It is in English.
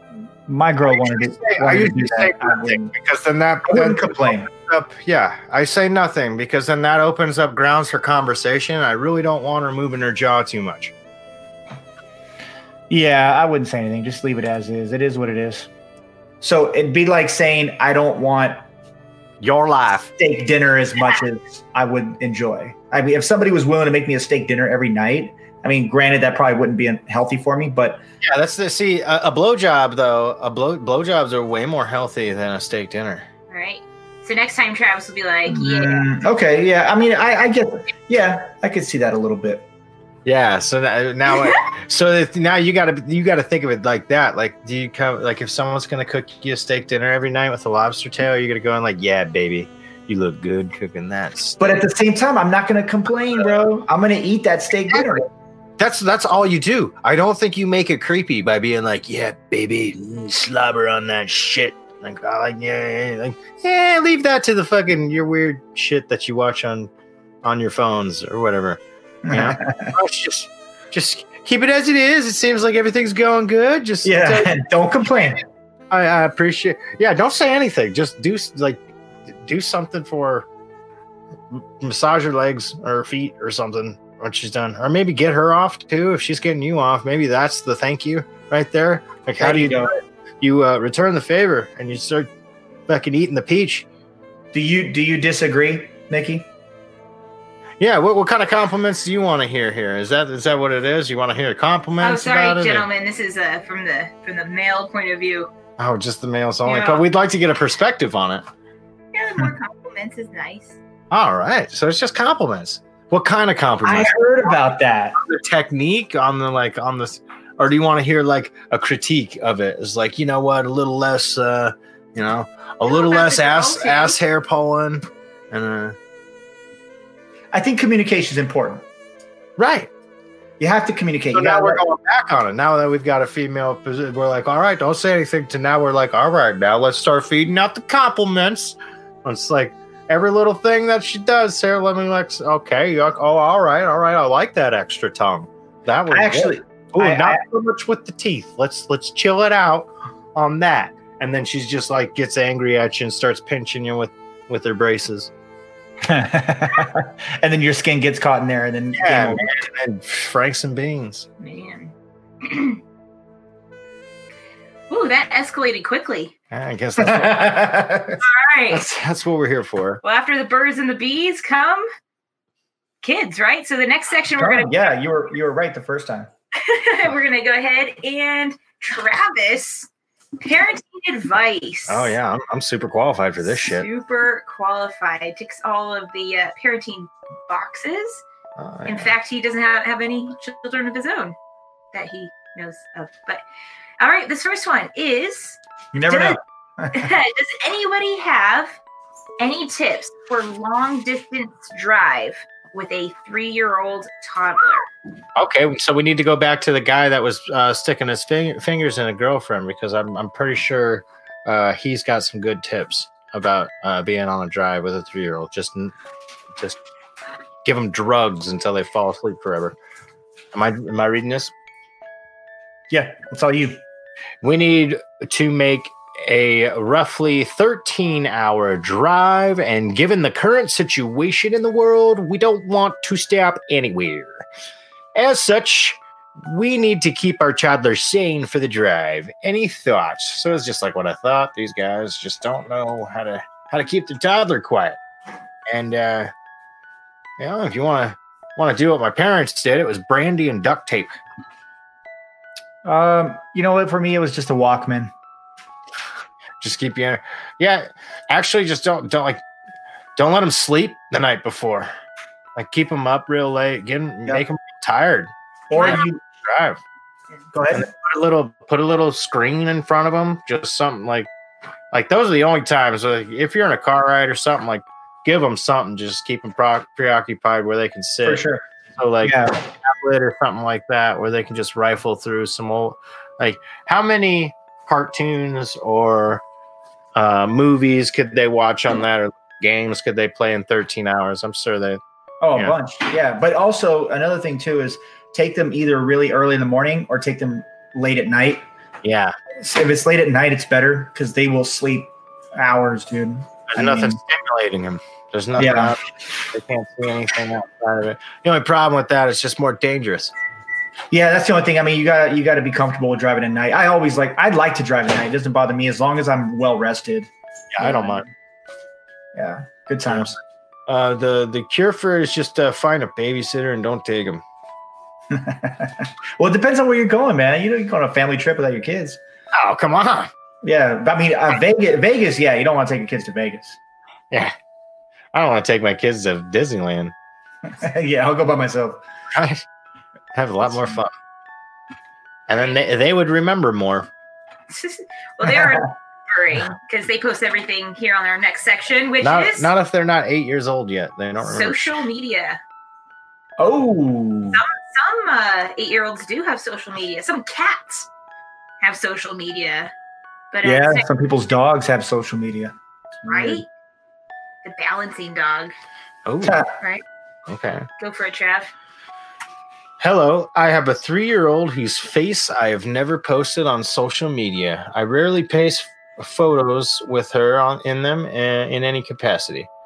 my girl wanted to, I wanted to usually do say that, I nothing wouldn't, because then that I wouldn't complain up. Yeah, I say nothing because then that opens up grounds for conversation. I really don't want her moving her jaw too much. Yeah, I wouldn't say anything. Just leave it as is. It is what it is. So it'd be like saying I don't want Your life. steak dinner as much as I would enjoy. I mean, if somebody was willing to make me a steak dinner every night, I mean, granted that probably wouldn't be healthy for me, but Yeah, that's the see a, a blowjob though. A blow blowjobs are way more healthy than a steak dinner. All right. So next time Travis will be like, "Yeah, Oh, Mm, okay, yeah. I mean, I, I get, yeah, I could see that a little bit. Yeah, so that, now so if, now you got to you got to think of it like that. Like, do you come like if someone's gonna cook you a steak dinner every night with a lobster tail, you're gonna go in like, yeah, baby, you look good cooking that. steak." But at the same time, I'm not gonna complain, bro. I'm gonna eat that steak dinner. That's that's all you do. I don't think you make it creepy by being like, yeah, baby, mm, slobber on that shit. Like, I like, yeah, yeah, like, yeah, leave that to the fucking your weird shit that you watch on on your phones or whatever. You know? Let's just just keep it as it is. It seems like everything's going good. Just yeah, don't complain. I, I appreciate. Yeah, don't say anything. Just do s- like do something for massage her legs or her feet or something when she's done, or maybe get her off too if she's getting you off. Maybe that's the thank you right there. Like, how do you do it? You uh, return the favor and you start fucking eating the peach. Do you do you disagree, Nikki? Yeah, what, what kind of compliments do you want to hear here? Is that is that what it is? You want to hear Oh, compliments? about sorry, it? gentlemen. This is uh, from the from the male point of view. Oh, just the males only. Yeah. But we'd like to get a perspective on it. Yeah, the more compliments is nice. All right. So it's just compliments. What kind of I compliments? heard about that. the technique on the like on this or do you want to hear like a critique of it? It's like, you know what, a little less uh, you know, a little about less the ass girl, too. ass hair pulling and uh I think communication is important. right. You have to communicate. So you now gotta we're let- going back on it. Now that we've got a female position, we're like, all right, don't say anything. To now we're like, all right, now let's start feeding out the compliments. It's like every little thing that she does, Sarah Lemon like, okay, yuck, oh, all right, all right, I like that extra tongue. That was I actually, good. Ooh, I- Oh, not so much with the teeth. Let's let's chill it out on that. And then she's just like gets angry at you and starts pinching you with with her braces. and then your skin gets caught in there, and then game Yeah, over. man. And then Franks and beans. Man. Ooh, that escalated quickly. I guess that's what, All right. that's, that's what we're here for. Well, after the birds and the bees come kids, right? So the next section we're gonna Oh, yeah, you were you were right the first time. we're gonna go ahead and Travis parenting advice. Oh yeah, I'm, I'm super qualified for this shit. Super qualified. Ticks all of the uh, parenting boxes. Oh, In yeah. fact, he doesn't have, have any children of his own that he knows of. But all right, this first one is You never Did I- know. Does anybody have any tips for long distance drive with a three year old toddler? Okay, so we need to go back to the guy that was uh, sticking his fing- fingers in a girlfriend because I'm I'm pretty sure uh, he's got some good tips about uh, being on a drive with a three year old. Just n- just give them drugs until they fall asleep forever. Am I am I reading this? Yeah, it's all you. We need to make a roughly 13 hour drive, and given the current situation in the world, we don't want to stop anywhere. As such, we need to keep our toddler sane for the drive. Any thoughts? So it's just like what I thought. These guys just don't know how to how to keep the toddler quiet. And uh, you know, if you want to want to do what my parents did, it was brandy and duct tape. Um, you know what? For me, it was just a Walkman. just keep you yeah actually just don't don't like don't let them sleep the night before like keep them up real late get 'em- Yeah. make them tired Or Wow. you drive go ahead. put a little put a little screen in front of them just something like like those are the only times like if you're in a car ride or something like give them something just keep them pro- preoccupied where they can sit For sure. so like yeah. tablet or something like that where they can just rifle through some old like how many cartoons or uh, movies could they watch on that or games could they play in 13 hours i'm sure they Oh, a Yeah. bunch. Yeah. But also another thing too is take them either really early in the morning or take them late at night. yeah So If it's late at night, it's better because they will sleep hours, dude. there's I nothing mean- stimulating them there's nothing Yeah. out- they can't see anything outside of it the only problem with that is just more dangerous Yeah, that's the only thing. I mean, you got you got to be comfortable with driving at night. I always like I'd like to drive at night. It doesn't bother me as long as I'm well rested. yeah, i don't mind Yeah, good times. uh, the the cure for it is just uh, find a babysitter and don't take them well, it depends on where you're going, man. You know, you go on a family trip without your kids. oh come on Yeah, but I mean, uh, Vegas, Vegas. Yeah, you don't want to take your kids to Vegas. i don't want to take my kids to disneyland yeah, I'll go by myself. I have a lot more fun. And then they, they would remember more. well, they're worrying because they post everything here on our next section, which Not is not if they're not eight years old yet. They don't remember. social media. Oh, Some uh, eight year olds do have social media, some cats have social media. But uh, yeah. it's Some people's dogs have social media. right? The balancing dog. Oh, Right. okay. Go for it, Trav. Hello, I have a three year old whose face I have never posted on social media. I rarely paste photos with her on, in them uh, in any eh, capacity.